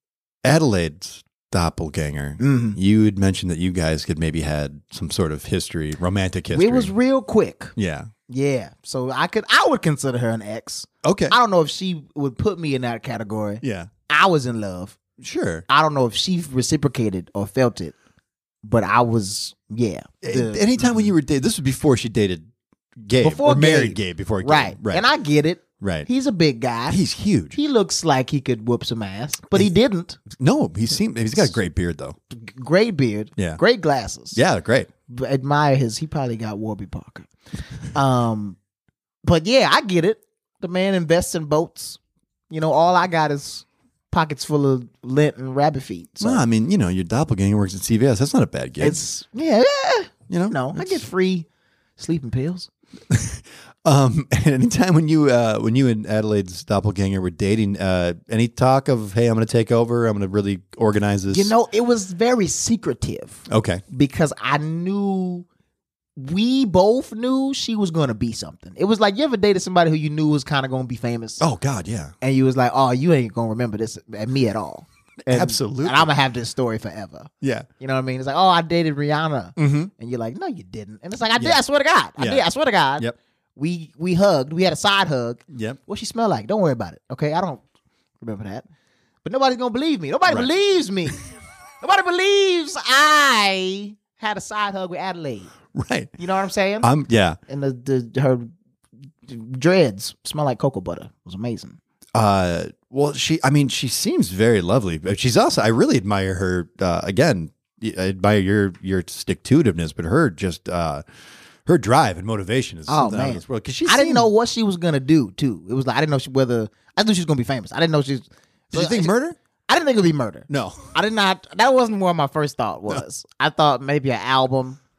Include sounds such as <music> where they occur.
Adelaide's doppelganger. Mhm. You had mentioned that you guys had maybe had some sort of history, romantic history. It was real quick. yeah. Yeah. So I could, I would consider her an ex. Okay. I don't know if she would put me in that category. yeah. I was in love. Sure. I don't know if she reciprocated or felt it, but I was yeah. A- the- Anytime when you were dating, this was before she dated Gabe Before or married Gabe Gabe. before Gabe. right, Right. and I get it. right. He's a big guy. he's huge. he looks like he could whoop some ass, but he didn't. no, he seemed he's got a great beard though. G- Great beard. Yeah. Great glasses. Yeah, great. B- Admire his. He probably got Warby Parker. um, but yeah, I get it. The man invests in boats. You know, all I got is pockets full of lint and rabbit feet. So well, I mean, you know, your doppelganger works at CVS. That's not a bad gig. it's yeah, yeah. you know, No, I It's- get free sleeping pills. Um, <laughs> and anytime when you uh, when you and Adelaide's doppelganger were dating, uh, any talk of hey, I'm going to take over, I'm going to really organize this. You know, it was very secretive Okay. because I knew we both knew she was gonna be something. It was like you ever dated somebody who you knew was kind of gonna be famous, Oh God, yeah, and you was like, "Oh, you ain't gonna remember this at me at all." And, Absolutely. and I'm gonna have this story forever. yeah. You know what I mean? It's like, "Oh, I dated Rihanna," Mm-hmm. and you're like, "No, you didn't." And it's like, "I did. Yeah. I swear to God, I Yeah. did. I swear to God." Yep. We we hugged. We had a side hug. Yep. What she smell like? Don't worry about it. Okay, I don't. Remember that. But nobody's gonna believe me. Nobody Right. <laughs> believes me. Nobody believes I had a side hug with Adelaide. Right. You know what I'm saying? I'm yeah. and the, the her dreads smell like cocoa butter. It was amazing. Uh well she I mean she seems very lovely, but she's also I really admire her uh again, I admire your your stick to itiveness, but her just uh her drive and motivation is Oh, something out man. of this world. Cause she I didn't seemed- know what she was gonna do too. It was like I didn't know she, whether I knew she was gonna be famous. I didn't know she. Was, Did you think murder? I didn't think it'd be murder. No. I did not. That wasn't where my first thought was. I thought maybe an album,